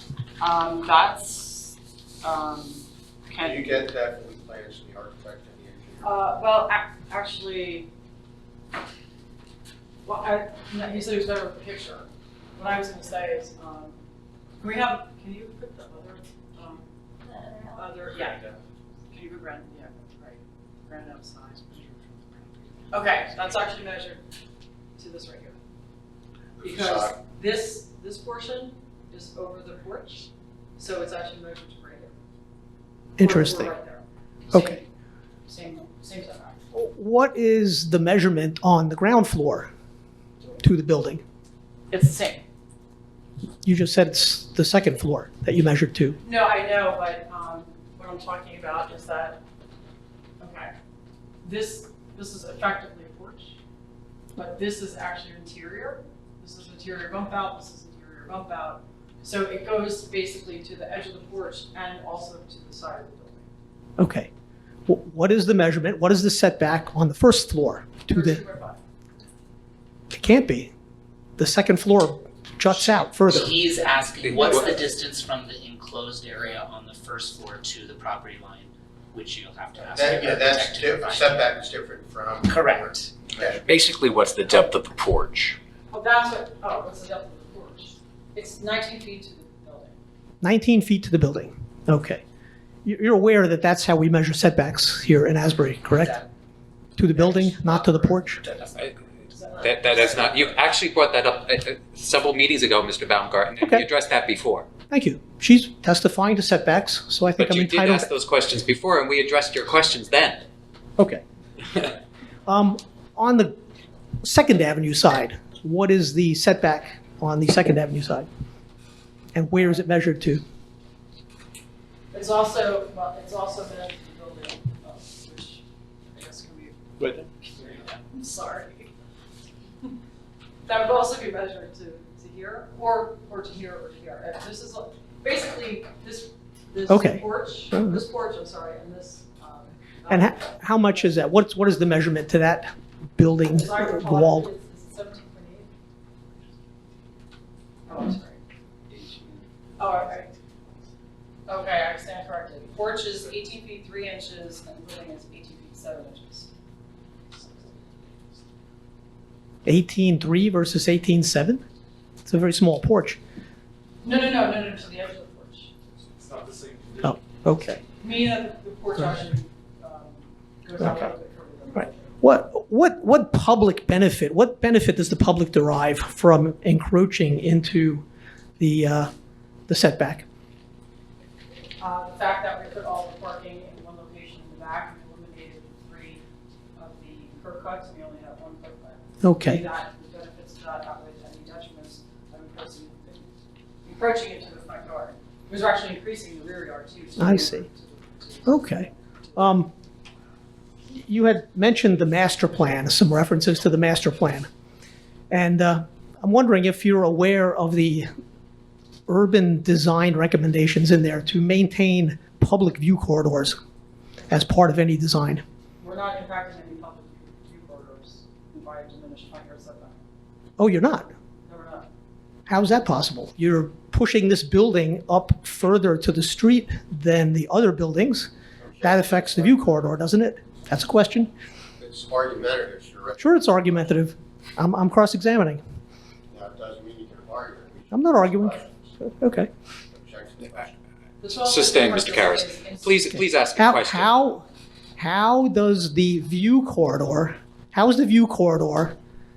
Um, that's, um, Can you can, get that from the plans from the architect and the engineer? uh, well, ac- actually, well, I, no, he said he was better with a picture. What I was gonna say is, um, can we have, can you put the other, um, other, yeah, can you put Brandon, yeah, that's right, Brandon up size. Okay, that's actually measured to this right here. The Because facade, this, this portion is over the porch, so it's actually measured to right here. We're- we're Interesting. right there. Same- Okay. Same, same setback. What is the measurement on the ground floor to the building? It's the same. You just said it's the second floor that you measured to. No, I know, but, um, what I'm talking about is that, okay, this, this is effectively a porch, but this is actually interior. This is interior bump out, this is interior bump out. So it goes basically to the edge of the porch and also to the side of the building. Okay. Wh- What is the measurement? What is the setback on the first floor to Or the, two by five. it can't be. The second floor juts out further. He's asking, what's the distance from the enclosed area on the first floor to the property line, which you'll have to ask the that, yeah, architect that's to different, provide. setback is different from. Correct. measurement. Basically, what's the depth of the porch? Well, that's what, oh, what's the depth of the porch? It's nineteen feet to the building. 19 feet to the building. Okay. You- You're aware that that's how we measure setbacks here in Asbury, correct? To the building, not to the porch? Is that right? That, that is not, you actually brought that up uh, uh, several meetings ago, Mr. Baumgarten, and Okay. you addressed that before. Thank you. She's testifying to setbacks, so I think But I'm you did ask entitled. those questions before, and we addressed your questions then. Okay. Um, On the Second Avenue side, what is the setback on the Second Avenue side? And where is it measured to? It's also, well, it's also been to the building, uh, which I guess can be. I'm sorry. That would also be measured to, to here, or, or to here, or to here. Uh, This is, uh, basically, this, this Okay. porch, Oh. this porch, I'm sorry, and this, um. And ho- how much is that? What's, what is the measurement to that building As I recall, wall? it's- it's 17.8. Oh, I'm sorry. Oh, okay. Okay, I stand corrected. Porch is eighteen feet three inches and building is eighteen feet seven inches. 18.3 versus 18.7? It's a very small porch. No, no, no, no, no, to the edge of the porch. It's not the same. Oh, okay. Me and the porch actually, um, goes out a little bit further than. Right. What, what, what public benefit, what benefit does the public derive from encroaching into the, uh, the setback? Uh, the fact that we put all the parking in one location in the back, we eliminated three of the curb cuts, we only have one curb cut. Okay, That the benefits of that outweigh any detriments of encroaching, encroaching into the front yard. It was actually increasing the rear yard too. so I we were see. to the- to the- okay. Um, You had mentioned the master plan, some references to the master plan. And uh, I'm wondering if you're aware of the urban design recommendations in there to maintain public view corridors as part of any design. We're not impacting any public view corridors by a diminished front yard setback. Oh, you're not? No, we're not. How's that possible? You're pushing this building up further to the street than the other buildings. That affects the view corridor, doesn't it? That's a question. It's argumentative, you're right. Sure, it's argumentative. I'm, I'm cross-examining. Now, it doesn't mean you can argue. it. We should- I'm not arguing. Okay. Objection to the question. The 12 foot Sustained, front Mr. yard Karas. is- is- Please, please ask a How, question. how, how does the view corridor, how is the view corridor